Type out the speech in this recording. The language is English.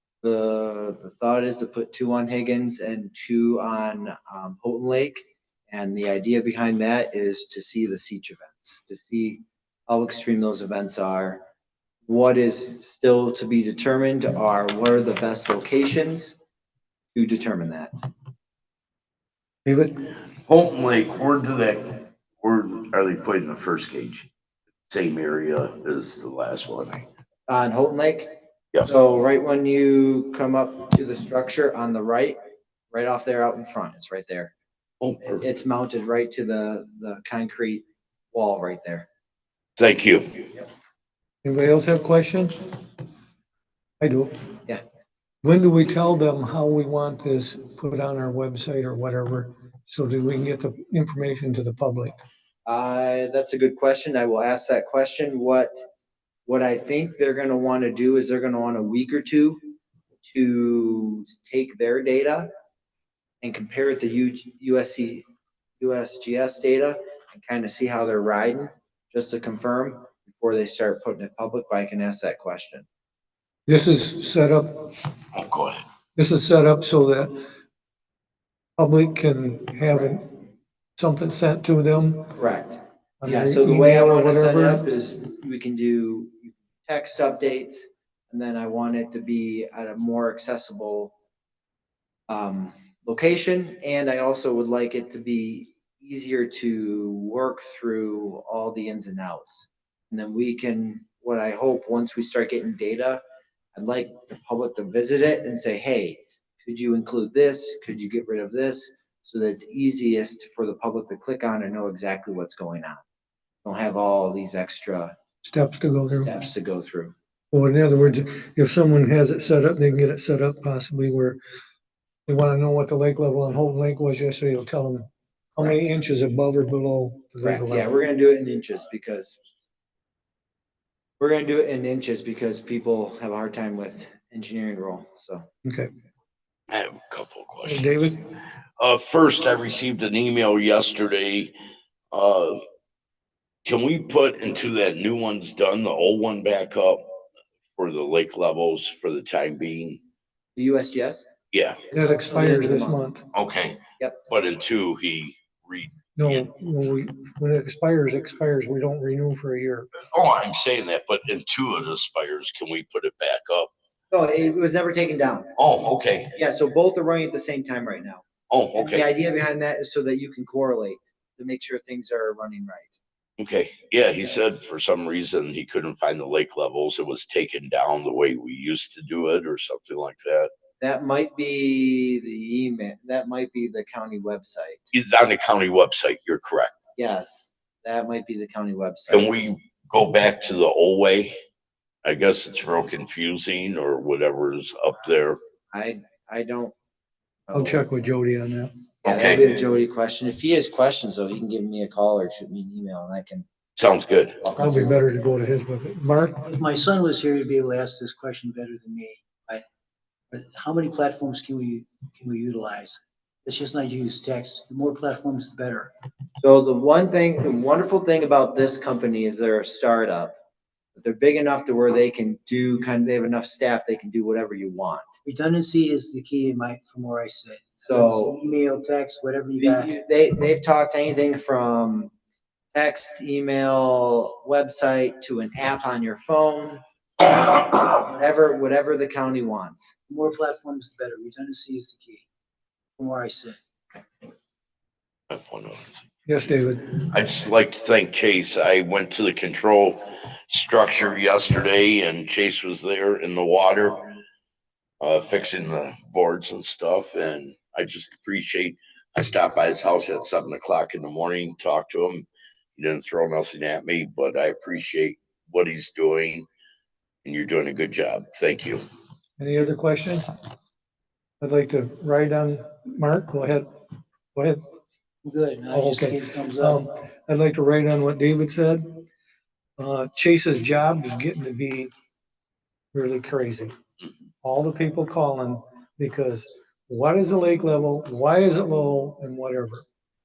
The, the thought is to put two on Higgins and two on um, Houghton Lake. And the idea behind that is to see the siege events, to see how extreme those events are. What is still to be determined are what are the best locations to determine that. David? Holton Lake, where do that, where are they putting the first cage? Same area as the last one. On Houghton Lake? Yeah. So right when you come up to the structure on the right, right off there out in front, it's right there. Oh, It- perfect. It's mounted right to the, the concrete wall right there. Thank you. Anybody else have questions? I do. Yeah. When do we tell them how we want this put on our website or whatever, so that we can get the information to the public? I, Uh, that's a good question. I will ask that question. What, what I think they're gonna wanna do is they're gonna want a week or two to take their data and compare it to U, USC, USGS data and kind of see how they're riding, just to confirm before they start putting it public, but I can ask that question. This is set up, Oh, go ahead. this is set up so that public can have an- something sent to them. Correct. on Yeah, their so the way I email or want to set it whatever. up is we can do text updates and then I want it to be at a more accessible um, location. And I also would like it to be easier to work through all the ins and outs. And then we can, what I hope, once we start getting data, I'd like the public to visit it and say, hey, could you include this? Could you get rid of this? So that it's easiest for the public to click on and know exactly what's going on don't have all these extra Steps to go through. steps to go through. Or in other words, if someone has it set up, they can get it set up possibly where they want to know what the lake level on Holton Lake was yesterday, it'll tell them how many inches above or below the lake Yeah, level. we're gonna do it in inches because we're gonna do it in inches because people have a hard time with engineering role, so. Okay, I have a couple of questions. David? Uh, first, I received an email yesterday. Uh, can we put into that new one's done, the old one back up for the lake levels for the time being? The USGS? Yeah, that expires this month. okay. Yep. But in two, he read, Yeah. No, when we, when it expires, it expires, we don't renew for a year. oh, I'm saying that, but in two of the spires, can we put it back up? No, it was never taken down. Oh, okay. Yeah, so both are running at the same time right now. Oh, And The okay, idea behind that is so that you can correlate to make sure things are running right. okay. Yeah, he said for some reason he couldn't find the lake levels. It was taken down the way we used to do it or something like that. That might be the email, that might be the county website. It's on the county website, you're correct. Yes, that might be the county website. Can we go back to the old way? I guess it's real confusing or whatever's up there. I, I don't. I'll check with Jody on that. Yeah, that'd be Okay, a Jody question. If he has questions though, he can give me a call or shoot me an email and I can. sounds good. Probably better to go to his with it. Mark, If my son was here, he'd be able to ask this question better than me. I- But how many platforms can we, can we utilize? It's just not use text. The more platforms, the better. So the one thing, the wonderful thing about this company is they're a startup. But They're big enough to where they can do kind of, they have enough staff, they can do whatever you want. Redundancy is the key in my, from where I sit. So Email, text, whatever you got. they, they've talked anything from text, email, website to an app on your phone, whatever, whatever the county wants. The More platforms, the better. Redundancy is the key from where I sit. I have one other yes, David, I'd just like to thank Chase. I went to the control structure yesterday and Chase was there in the water. Uh, fixing the boards and stuff and I just appreciate, I stopped by his house at seven o'clock in the morning, talked to him. He didn't throw nothing at me, but I appreciate what he's doing. And you're doing a good job. Thank you. any other questions? I'd like to ride on, Mark, go ahead, go ahead. Good. I Oh, just okay. gave thumbs up. Um, I'd like to write on what David said. Uh, Chase's job is getting to be really crazy. All the people calling because what is the lake level? Why is it low and whatever?